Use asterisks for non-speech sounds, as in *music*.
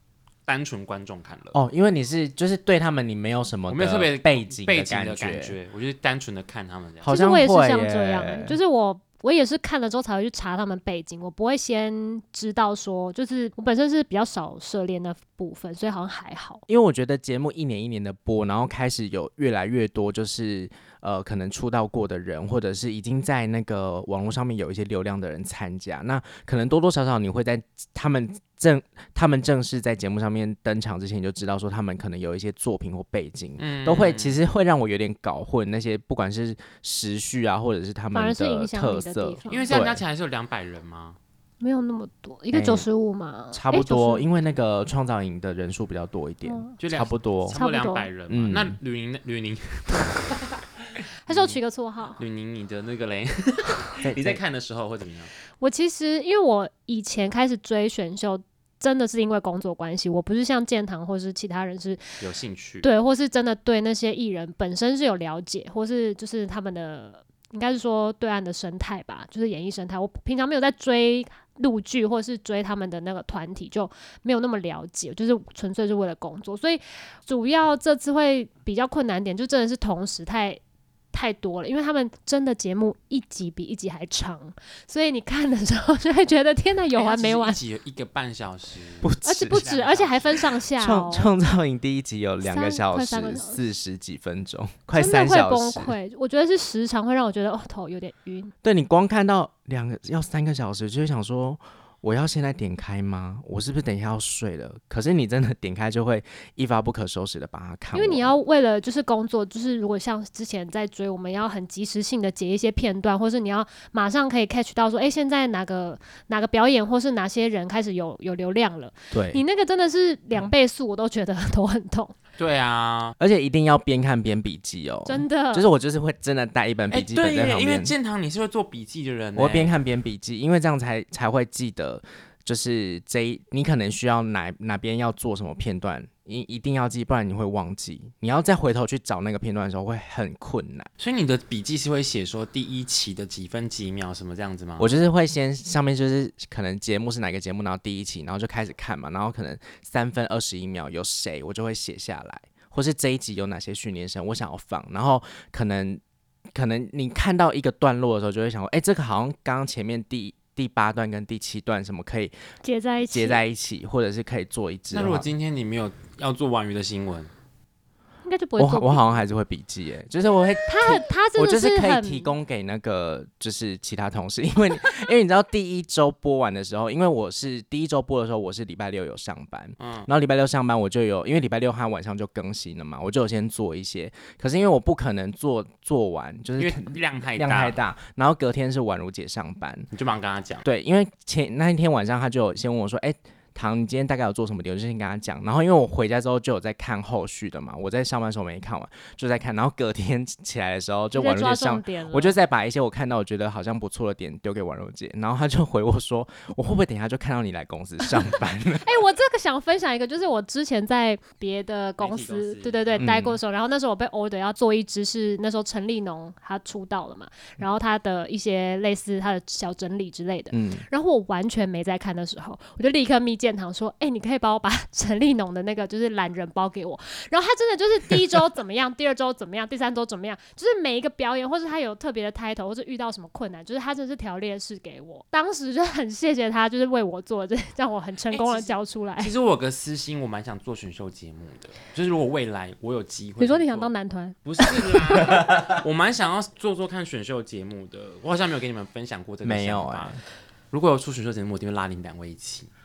单纯观众看了。哦，因为你是就是对他们你没有什么我没有特别的背景背的景的感感觉，我就是单纯的看他们这样。好其实像我也是会像这样、耶就是我我也是看了之后才会去查他们背景，我不会先知道说，就是我本身是比较少涉猎那部分，所以好像还好。因为我觉得节目一年一年的播，然后开始有越来越多就是呃可能出道过的人，或者是已经在那个网络上面有一些流量的人参加，那可能多多少少你会在他们正他们正式在节目上面登场之前，你就知道说他们可能有一些作品或背景。嗯都会，其实会让我有点搞混那些，不管是时序啊，或者是他反而们是影响特你的色地，方，因为这样加起来是有两百人吗？没有那么多，一个哎九十五嘛，差哎不多， 95因为那个创造营的人数比较多一点，嗯就两差不 *laughs* 多。差不多差不两多百人嘛。嗯那吕宁呢，吕宁，还是要取个绰号。吕宁，你的那 *laughs* 个嘞，在你在看的时候会怎么样？我其实因为我以前开始追选秀，真的是因为工作关系，我不是像建堂或是其他人是有兴趣？对，或是真的对那些艺人本身是有了解，或是就是他们的应该是说对岸的生态吧，就是演艺生态。我平常没有在追陆剧或是追他们的那个团体，就没有那么了解，就是纯粹是为了工作。所以主要这次会比较困难点，就真的是同时太。太多了，因为他们真的节目一集比一集还长，所以你看的时候就 *laughs* 会觉得天哪，有哎完没完它，其实一集有一个半小时，不而且不两止，个而且小还分上下、创哦。创造营第一集有两个三小快三个时小时四十几分钟，快真的三会小崩时。溃。我觉得是时常会让我觉得哦头有点晕，对你光看到两个要三个小时，就会想说我要现在点开吗？我是不是等一下要睡了？可是你真的点开就会一发不可收拾的把它看因完，为你要为了就是工作，就是如果像之前在追，我们要很及时性的截一些片段，或是你要马上可以 catch 到说，哎、现在哪个哪个表演或是哪些人开始有有流量了，对嗯哦你那个真的是两倍速，我都觉得 *laughs* 头很痛。对啊，而且一定要边看边笔记哦。真的，就是我就是会真的带一本哎、笔记对本在耶，旁因为边，建堂你是会做笔记的人耶，欸我会边看边笔记，因为这样才才会记得，就是这一你可能需要哪哪边要做什么片段，一一定要记，不然你会忘记。你要再回头去找那个片段的时候会很困难。所以你的笔记是会写说第一期的几分几秒什么这样子吗？我就是会先上面就是可能节目是哪个节目，然后第一期，然后就开始看嘛，然后可能三分二十一秒有谁，我就会写下来，或是这一集有哪些训练生我想要放，然后可能可能你看到一个段落的时候，就会想说，哎、这个好像刚刚前面第第八段跟第七段什么可以结在一起，结在一起，或者是可以做一支那的如果话。今天你没有要做晚鱼的新闻，应该就不会我做好笔。我好像还是会笔记诶、就是我会他很他真我的就是可以很提供给那个就是其他同事，因为你因为你知道第一周播完的时候，因为我是第一周播的时候，我是礼拜六有上班，嗯然后礼拜六上班我就有，因为礼拜六他晚上就更新了嘛，我就有先做一些，可是因为我不可能做做完，就因为是量嗯太量大，太大，然后隔天是宛如姐上班，你就忙跟他讲。对，因为前那一天晚上他就有先问我说，哎、唐，你今天大概有做什么？我就先跟他讲。然后因为我回家之后就有在看后续的嘛，我在上班的时候没看完，就在看。然后隔天起来的时候，就宛在如抓姐上重点了，我就再把一些我看到我觉得好像不错的点丢给婉柔姐，然后她就回我说：“我会不会等一下就看到你来公司上班 *laughs* 了哎、我这个想分享一个，就是我之前在别的公司，媒体公司对对对，嗯。待过的时候，然后那时候我被 order 要做一支是那时候陈立农他出道了嘛，然后他的一些类似他的小整理之类的？”嗯，然后我完全没在看的时候，我就立刻密建堂说：“哎、你可以帮我把 *laughs* 陈立农的那个就是懒人包给我。”然后他真的就是第一周怎么样， *laughs* 第二周怎么样，第三周怎么样，就是每一个表演，或是他有特别的 title，或是遇到什么困难，就是他真的是条列式给我。当时就很谢谢他，就是为我做这，让我很成功哎的其实交出来。其实我有个私心，我蛮想做选秀节目的，就是如果未来我有机会，你说你想当？男团？不是啦，我蛮想要做做看选秀节目的，我好像没有跟你们分享过这个没有哎、哎如果有出选秀节目，我一定会拉你们两位一起。